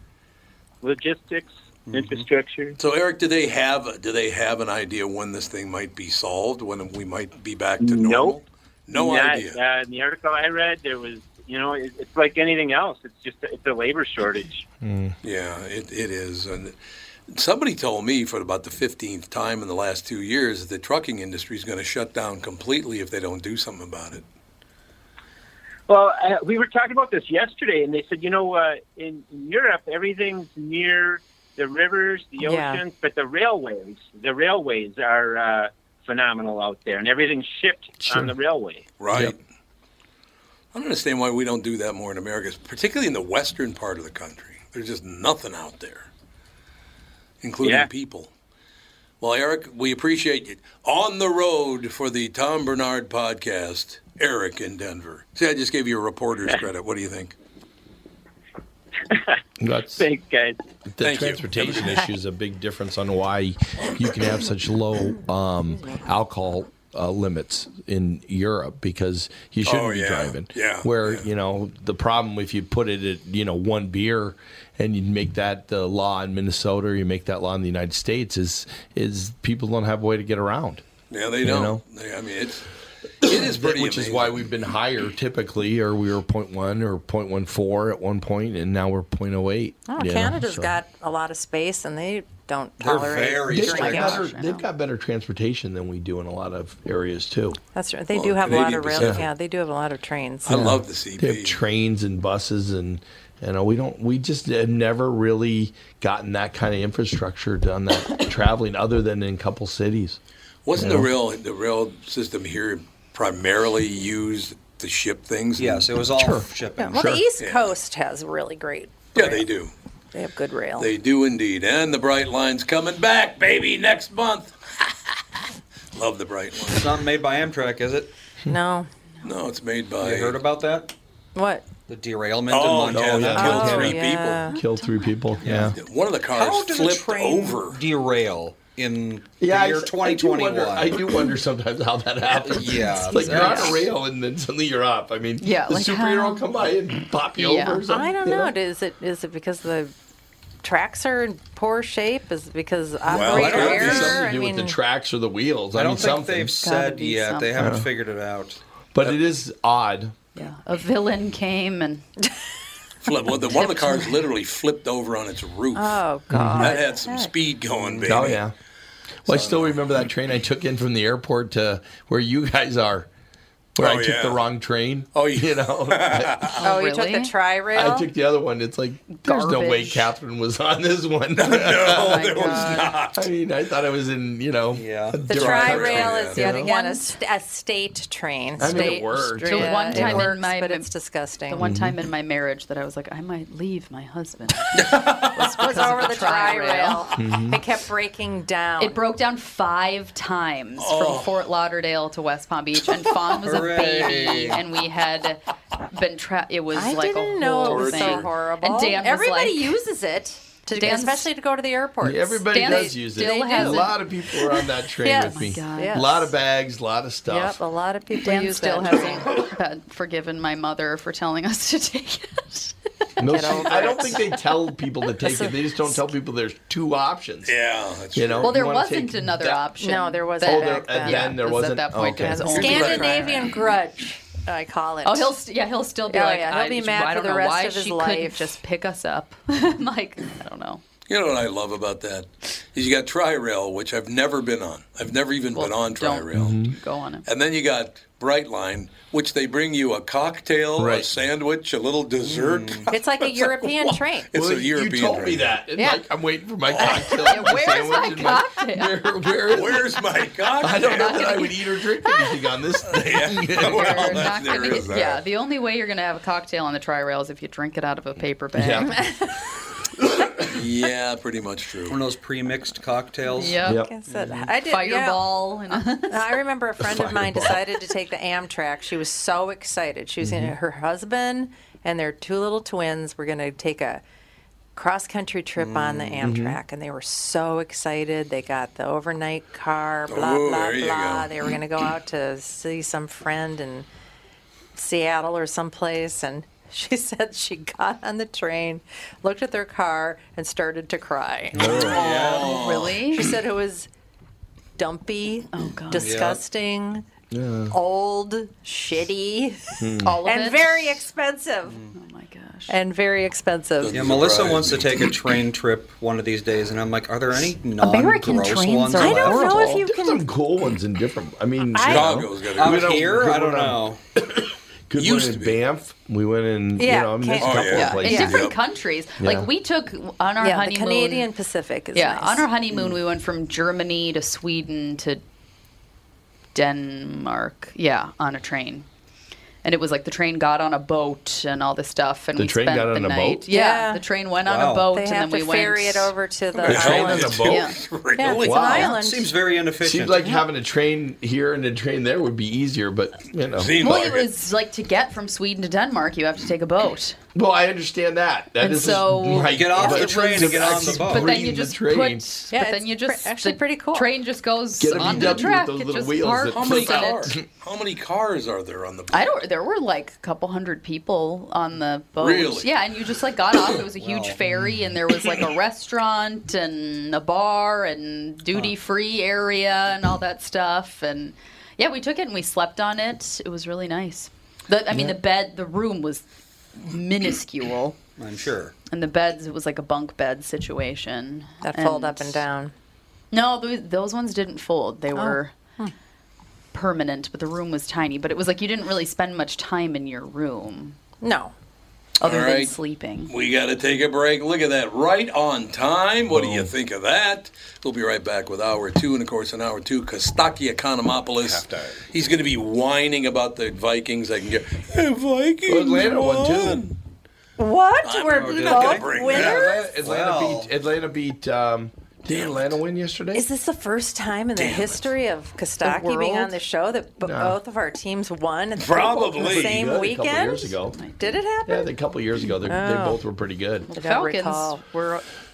Mm-hmm. Logistics, infrastructure. So Eric, do they have do they have an idea when this thing might be solved? When we might be back to normal? Nope. No Not- idea. Uh, in the article I read, there was, you know, it, it's like anything else. It's just it's a labor shortage. Yeah, it, it is. And somebody told me for about the 15th time in the last two years that the trucking industry is going to shut down completely if they don't do something about it. Well, uh, we were talking about this yesterday, and they said, you know, uh, in Europe, everything's near the rivers, the Yeah. oceans, but the railways, the railways are uh, phenomenal out there, and everything's shipped on the railway. Right. I don't understand why we don't do that more in America, particularly in the western part of the country. There's just nothing out there, including Yeah. people. Well, Eric, we appreciate you. On the road for the Tom Bernard podcast, Eric in Denver. See, I just gave you a reporter's credit. What do you think? That's, Thanks, guys. The Thank you. transportation issue is a big difference on why you can have such low um, alcohol uh, limits in Europe because you shouldn't Oh, be yeah. driving. Yeah, Where you know the problem if you put it at you know one beer and you make that the law in Minnesota or you make that law in the United States is is people don't have a way to get around. Yeah, they You don't. know? They, I mean, it's it is pretty. which is why we've been higher typically, or we were 0.1 or 0.14 at one point, and now we're 0.08. Oh, you know, Canada's so. got a lot of space, and they don't They're tolerate very drinking. strict. Better- they've got better transportation than we do in a lot of areas too. That's right. They Well, do have a lot of Canadian rail. Pacific. Yeah, they do have a lot of trains. Yeah. They have trains and buses, and you know we don't. We just have never really gotten that kind of infrastructure done that traveling, other than in a couple cities. Wasn't you the know? rail the rail system here primarily used to ship things? Yes, it was all Sure. shipping. Yeah, well, the East Coast has really great. Yeah, they do. They have good rail. They do indeed. And the Bright Line's coming back, baby, next month. Love the Bright Line. It's not made by Amtrak, is it? No. No, it's made by. You heard about that? What? The derailment Oh, in no, Montana. that killed Oh, three yeah. people. Killed three people. Yeah. One of the cars How does flipped a train over. derail in Yeah, the year I- I do 2021? wonder- I do wonder sometimes how that happens. Yeah, It's like you're on that's- a rail and then suddenly you're up. I mean, Yeah, the like superhero how- will come by and pop you over. Or something, I don't you know. Is it is it because the tracks are in poor shape? Is it because Well, operator I don't think it's error? something to I do mean, with the tracks or the wheels. I, I don't mean, think something. they've said be yet. They haven't something. figured it out. But it is odd. A villain came and Flip, well, the, one of the cars literally flipped over on its roof. Oh, God. That had some speed going, baby. Mm-hmm. Oh yeah. Well, I still remember that train I took in from the airport to where you guys are, where Oh, I took yeah. the wrong train. Oh, you know. oh, you took the tri rail. I took the other one. It's like there's no way Garbage. Catherine was on this one. no, there was not. I mean, I thought I was in you know. Yeah. The tri rail is yet again a, st- a state train. I mean, it state works. stra- The yeah, one it time in works, my- but it's disgusting. the one Mm-hmm. time in my marriage that I was like, I might leave my husband. This was over the tri rail. Mhm. It kept breaking down. It broke down five times Oh. from Fort Lauderdale to West Palm Beach, and Fawn was a Hooray. baby, and we had been trapped. It was I like didn't a know whole it was so thing. horrible. And Dan was Everybody like- uses it, to, Dan's- especially to go to the airport. Everybody does use it. A lot of people were on that train Yes. with me. Oh my God. A lot of bags, a lot of stuff. Yep, a lot of people Dan use still that. hasn't had forgiven my mother for telling us to take it. No, Get she- over I it. don't think they tell people to take it. They just don't tell people there's two options. Yeah, you know. well, you there wanna wasn't take another that- option. No, there wasn't Oh, back there, then. and Yeah, then there it was at wasn't. that point, it okay. was only Scandinavian grudge, I call it. Oh, he'll st- yeah, he'll still be Yeah, like, Oh, yeah, he'll I be just- mad I for don't the know rest why of his she couldn't life." Just pick us up. I'm like, I don't know. You know what I love about that is you got Tri-Rail, which I've never been on. I've never even been on Tri-Rail. Mm-hmm. Go on it. And then you got Brightline, which they bring you a cocktail, a Right. Mm. sandwich, a little dessert. It's like a European train. It's Well, a European. You told me drink. that. It's Yeah. like, I'm waiting for my cocktail. Where's my Where, cocktail? where is Where's my cocktail? I don't know that I would eat or drink anything on this thing. You're not gonna get- uh, yeah, the only way you're going to have a cocktail on the tri rail is if you drink it out of a paper bag. yeah, pretty much true. One of those pre-mixed cocktails. Yep. Yep. I said- Mm-hmm. I did, Fireball And I remember a friend of mine Fireball. decided to take the Amtrak. She was so excited. She was gonna, Mhm. her husband and their two little twins were going to take a cross country trip on the Mhm. Amtrak, and they were so excited. They got the overnight car. Blah Ooh, blah Oh, there you blah. go. They were going to go out to see some friend in Seattle or someplace, and. She said she got on the train, looked at their car, and started to cry. Oh, really? Oh, She said it was dumpy, disgusting, Yeah. old, shitty, Mm. Hmm. All of and it? Oh, very expensive. And very expensive. Yeah, Melissa wants to take a train trip one of these days, and I'm like, are there any non-gross ones? I don't left? know if you There's some cool ones in different. I mean, I- you know, Chicago's got a Out good one. here? Good I don't one on- know. Good one in Banff. We went in. Yeah, You know, I mean, there's a Can- couple yeah, of places. oh, In different countries. Yeah. Like, we took on our yeah, honeymoon. the Canadian Pacific is yeah, nice. on our honeymoon, Mm. we went from Germany to Sweden to Denmark. Yeah, on a train. And it was like the train got on a boat and all this stuff, and The we train spent got the on a night. boat? Yeah, the train went on Wow. a boat, They and have then we to went ferry it over to the The train island. is a boat? Yeah. Yeah, it's an island. Seems very inefficient. Seems like having a train here and a train there would be easier, but you know. Well, it was like to get from Sweden to Denmark, you have to take a boat. Well, I understand that. That and is so right, but to actually But then breathe you the just train. put. but then you just actually pretty cool. Train just goes Get a on VW the with track. those It little just wheels parks that How many, in it. cars, how many cars are there on the I don't. There were like a couple hundred people on the boat. Really? Yeah, and you just like got off. It was a huge ferry, and there was like a restaurant and a bar and duty free area and all that stuff. And yeah, we took it and we slept on it. It was really nice. The, I mean, Yeah. the bed, the room was minuscule, I'm sure. and the beds. It was like a bunk bed situation. That fold up and down. No, tho- those ones didn't fold. They Oh. were permanent, but the room was tiny. But it was like you didn't really spend much time in your room. No. Other All than right. sleeping. We got to take a break. Look at that. Right on time. What do you think of that? We'll be right back with hour two. And of course, in hour two, Kostaki Economopoulos. He's going to be whining about the Vikings. I can get. The Vikings. Atlanta won, too. won. What? We're Oh, did both Atlanta- winners? Atlanta, Atlanta Wow. beat. Atlanta beat. Um, did Atlanta win yesterday? Is this the first time in the history of The Kostaki world? being on the show that b- No. both of our teams won? at the- Pretty The same good A couple years weekend? ago. Did it happen? Yeah, I think a couple years ago. They, they Oh. both were pretty good. I don't Falcons recall. were.